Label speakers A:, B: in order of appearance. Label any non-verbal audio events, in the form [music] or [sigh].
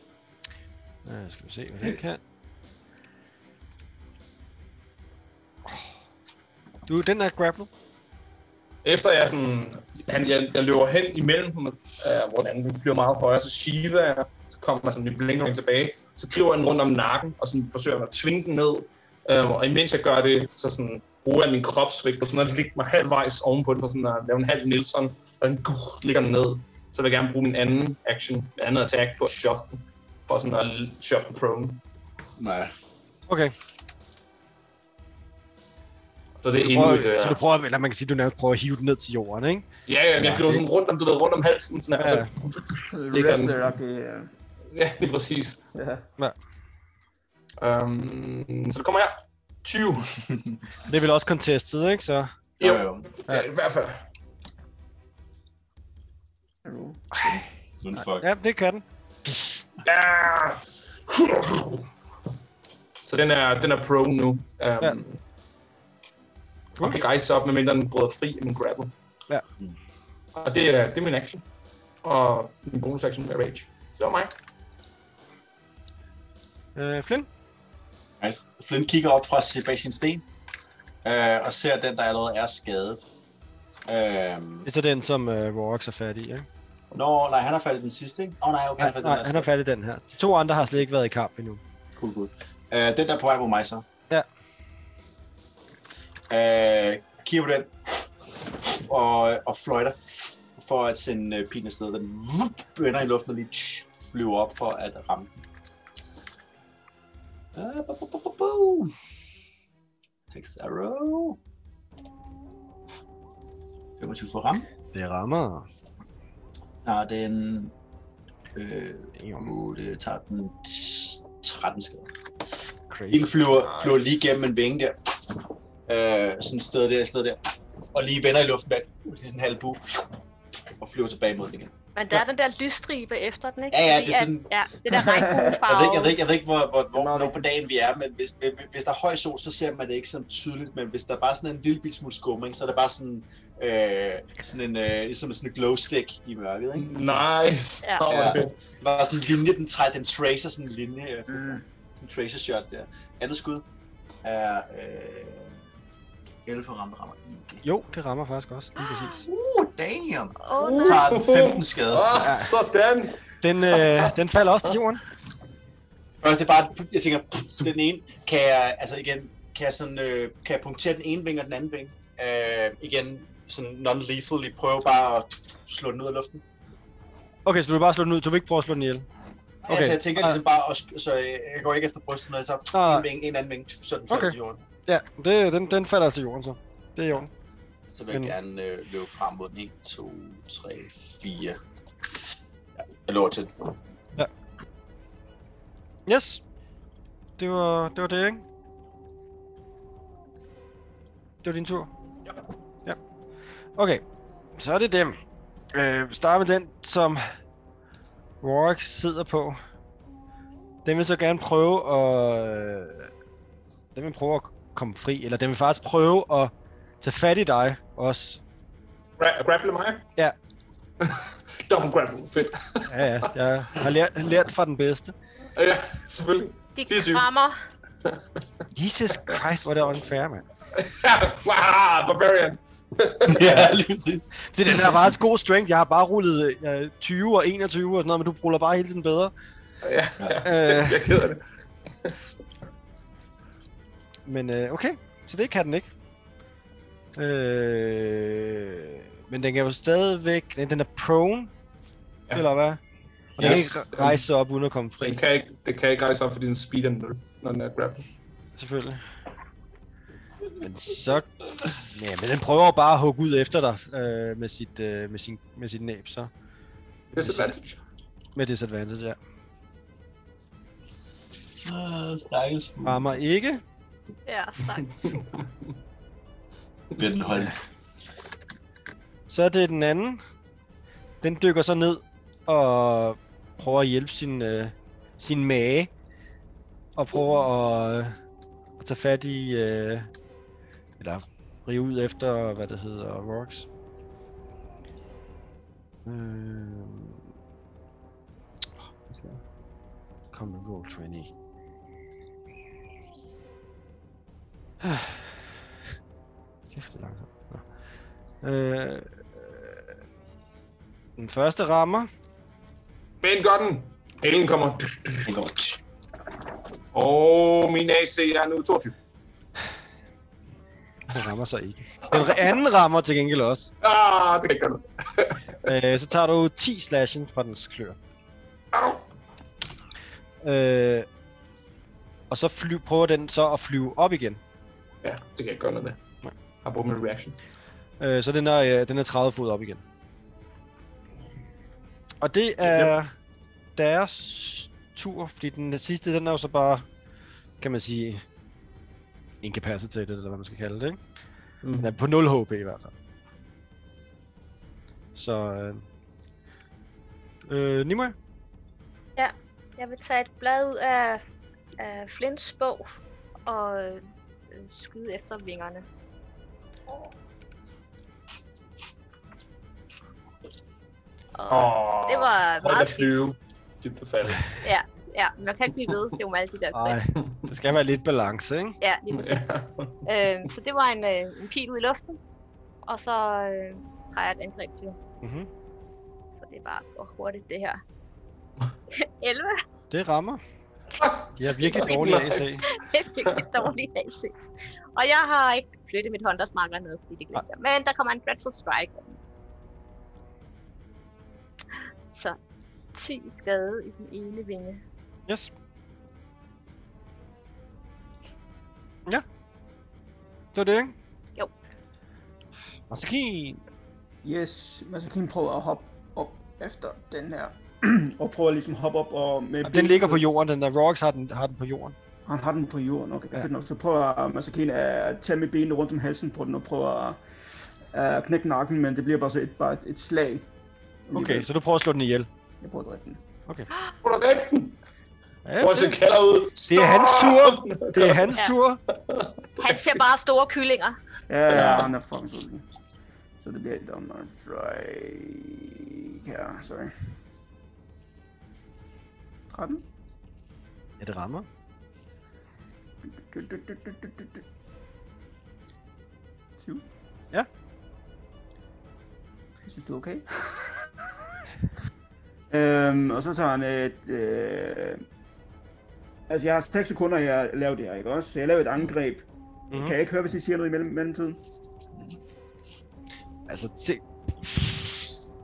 A: Øh, skal vi se, hvad den kan. Du, den er grapplet.
B: Efter jeg sådan, han, jeg, jeg løber hen imellem dem, øh, hvor den anden den flyver meget højere, så shiver jeg, så kommer jeg sådan, vi blinker den tilbage, så griber jeg den rundt om nakken, og sådan forsøger jeg at tvinge den ned, øh, og imens jeg gør det, så sådan, bruger jeg min kropsvægt, og sådan at ligge mig halvvejs ovenpå den, for sådan at lave en halv Nielsen, og den guh, ligger den ned, så vil jeg gerne bruge min anden action, min anden attack på at shove den, for sådan at shove den prone.
C: Nej.
A: Okay,
B: Så det er endnu
A: prøver,
B: et, øh,
A: så du prøver, eller man kan sige, du nærmest prøver at hive den ned til jorden, ikke?
B: ja, ja, jeg flyver sådan rundt om, du ved, rundt om halsen, sådan altså, her,
A: Ja.
B: så, Det gør den
D: Wrestler-agtig, øh,
B: ja, lige præcis.
D: ja.
B: Um, så det kommer her. 20.
A: Det er vel også contestet, ikke? Så
C: Jo,
B: Jo.
C: jo.
B: Ja, i hvert fald.
C: Nu er det fuck.
A: ja, det kan den.
B: Ja. Så den er, den er pro nu. Um, ja. Og kan rejse sig op, medmindre den bryder fri af min grapple.
A: Ja.
B: Og det er, det er min action. Og min bonus action er rage. Så det var mig.
A: Øh, Flynn?
C: Nice. Flynn kigger op fra Sebastian Sten, øh, og ser den, der allerede er skadet. Øh,
A: Det er så den, som øh, Rorax er fat i, ikke?
C: nå, nej, han har faldet den sidste, ikke? Åh, oh, nej,
A: Ja,
C: okay, han har faldet
A: nej,
C: den
A: han har fat i den her. De to andre har slet ikke været i kamp endnu.
C: Cool, cool. Øh, den der er på vej på mig så.
A: Ja.
C: Øh, kigger på den. Og, og fløjter for at sende øh, pilen afsted. Den vup, bønder i luften og lige tsh, flyver op for at ramme den. Ah, bu- bu- bu- bu- bu. Hex arrow. 25 for ram.
A: Det rammer.
C: Har den... Øh, 8, tager den 13 skade.
A: Crazy.
C: Pilen flyver, flyver lige gennem en vinge der. Øh, sådan et sted der, et sted der. Og lige vender i luften bag. Lige sådan en halv bue. Og flyver tilbage mod den igen.
E: Men der er den der lysstribe efter den, ikke?
C: Ja, ja,
E: Fordi
C: det er sådan-
E: At, ja, det der
C: Jeg ved,
E: regnbuefarve.
C: ikke, jeg ved ikke, jeg ved ikke hvor, hvor, hvor, hvor på dagen vi er, men hvis, hvis der er høj sol, så ser man det ikke sådan tydeligt, men hvis der er bare sådan en lille bit smule skumring, så er det bare sådan, øh, sådan en, øh, ligesom sådan en glow stick i mørket, ikke?
B: Nice.
E: Ja.
B: Åh,
C: Ja.
B: okay.
C: Det var sådan en linje, den, træ, den tracer sådan en linje, øh, sådan,
D: Mm.
C: sådan en tracer shot der. Andet skud er øh, 11 for ramt rammer ikke.
A: Jo, det rammer faktisk også, lige præcis.
C: Uh, damn!
E: Åh,
C: Du
E: nej.
C: tager den 15 skade.
B: Ah,
A: Ja.
B: sådan.
A: Den, øh, den falder også til jorden.
C: Først det er bare, jeg tænker, pff, den ene, kan jeg, altså igen, kan jeg, sådan, øh, kan jeg punktere den ene vinge og den anden vinge? Øh, igen, sådan non-lethally, prøve bare at slå den ud af luften.
A: Okay, så du vil bare slå den ud. Du vil ikke prøve at slå den ihjel.
C: Okay. Altså, jeg tænker
A: Ah.
C: ligesom bare, at, sk- så jeg jeg går ikke efter brystet, når jeg tager
A: Nej, nej.
C: en vinge, en anden vinge, så er den faldet
A: Ah. Okay.
C: okay. til jorden.
A: Ja, det, den, den falder til jorden så. Det er i orden.
C: Så vil jeg
A: Men-
C: gerne øh, løbe frem mod den. 1, 2, 3, 4. Ja, jeg løber til. den.
A: Yes. Det var det, var det ikke? Det var din tur? Ja. Okay, så er det dem. Øh, vi starter med den, som Warwick sidder på. Den vil så gerne prøve at... øh, Den vil prøve at komme fri, eller den vil faktisk prøve at tage fat i dig også.
B: Gra- grapple mig?
A: Ja.
B: [laughs] Double grapple. Fedt.
A: Ja, ja, jeg har lært, lært fra den bedste.
B: Ja, selvfølgelig.
E: De
B: 24.
E: krammer.
A: Jesus Christ, hvor er det unfair, mand.
B: [laughs] Wow, Ah, barbarian.
C: [laughs] [laughs] ja, lige præcis.
A: Det er den her meget god strength. Jeg har bare rullet øh, 20 og 21 og sådan noget, men du ruller bare hele tiden bedre.
B: Ja,
A: Øh,
B: jeg keder det.
A: men øh, okay, så det kan den ikke. Øh, men den kan jo stadigvæk... Den den er prone,
B: Ja.
A: ja. eller hvad? Og den
B: Yes.
A: kan ikke rejse sig op uden at komme [laughs] fri,
B: Den kan ikke, det kan ikke rejse op, fordi den speed er 0, når den er grab.
A: selvfølgelig. Men så... Ja, men den prøver bare at hugge ud efter dig øh, med, sit, øh, med, sin, med sit næb, så.
B: Disadvantage.
A: Med disadvantage, ja.
C: Ah, Stakkels fugl.
A: Rammer ikke.
E: Ja, tak.
C: Bliver den holdt.
A: Så er det den anden. Den dykker så ned og prøver at hjælpe sin, øh, sin mage. Og prøver at, øh, at tage fat i... Øh, eller rive ud efter, hvad det hedder, Rox. Øh, kom nu, roll 20. Ah. [sighs] Kæft, det er langsomt. Nå. Øh, den første rammer.
B: Men gør den. Halen kommer.
C: Den går. tsk.
B: Og min AC er nu 22.
A: Den rammer så ikke. Den re- anden rammer til gengæld også.
B: Ah, det kan ikke gøre noget.
A: Øh, så tager du 10 slashing fra dens klør.
B: Au.
A: Øh, og så fly, prøver den så at flyve op igen.
B: Ja, det kan ikke gøre noget med. Jeg har brugt min reaction.
A: Øh, så den er, øh, den er 30 fod op igen. Og det er deres tur, fordi den sidste, den er jo så bare, kan man sige, incapacitated, eller hvad man skal kalde det, ikke?
B: Mm.
A: Den er på 0 HP i hvert fald. Så... Øh, øh, Nimue?
E: Jeg vil tage et blad ud af, af Flints bog og øh, øh, skyde efter vingerne. Og
B: Åh,
E: det var
B: hold da
E: meget skidt.
B: flyve. Dybt at
A: [laughs]
B: falde.
E: Ja, man kan ikke blive ved, det er jo med alle de der
A: Nej,
E: kvæl.
A: [laughs] det skal være lidt balance, ikke?
E: Ja, lige
B: [laughs] Ja.
E: Øh, så det var en, øh, en pil ud i luften, og så øh, har jeg et angreb til.
A: Mm-hmm.
E: Så det er bare for hurtigt,
B: [laughs]
E: det her. 11,
A: Det rammer. De har virkelig dårlig AC.
E: det [laughs] fik et dårligt AC. Og jeg har ikke flyttet mit Hunters Marker ned, fordi det glemte jeg. Men der kommer en Dreadful Strike. Så 10 skade i den ene vinge.
A: Yes. Ja. Det var det, ikke?
E: Jo.
A: Maskin.
D: Yes, men så kan han prøve at hoppe op efter den her. [clears throat] og prøve at ligesom hoppe op og... Med
A: Den ligger på jorden, den der Rox har den, har den på jorden.
D: Han har den på jorden, okay.
A: Ja.
D: Ja. Nok. Så prøver Masakine at tage med benene rundt om halsen på den og prøver at at knække nakken, men det bliver bare så et, bare et slag.
A: Okay, så du prøver at slå den ihjel.
D: Jeg prøver at dræbe den.
B: Hvor er den?
A: Ja,
B: Hvor til kalder ud.
A: Det er hans tur. Det er hans
E: Ja.
A: tur.
E: Han ser bare store kyllinger.
D: Ja, ja, han er fucking dødelig. Så det bliver et om at strike her, sorry. 13?
A: Ja, det rammer.
D: Du, du, du, du, du, du, du. Syv.
A: Ja.
D: Jeg synes, det er okay. [laughs] øhm, og så tager han et... Øh... Altså, jeg har 6 sekunder, jeg laver det her, ikke også? Så jeg laver et angreb.
A: Mhm.
D: Mm-hmm. Kan jeg ikke høre, hvis I siger noget i mellem- mellemtiden?
A: Altså, se.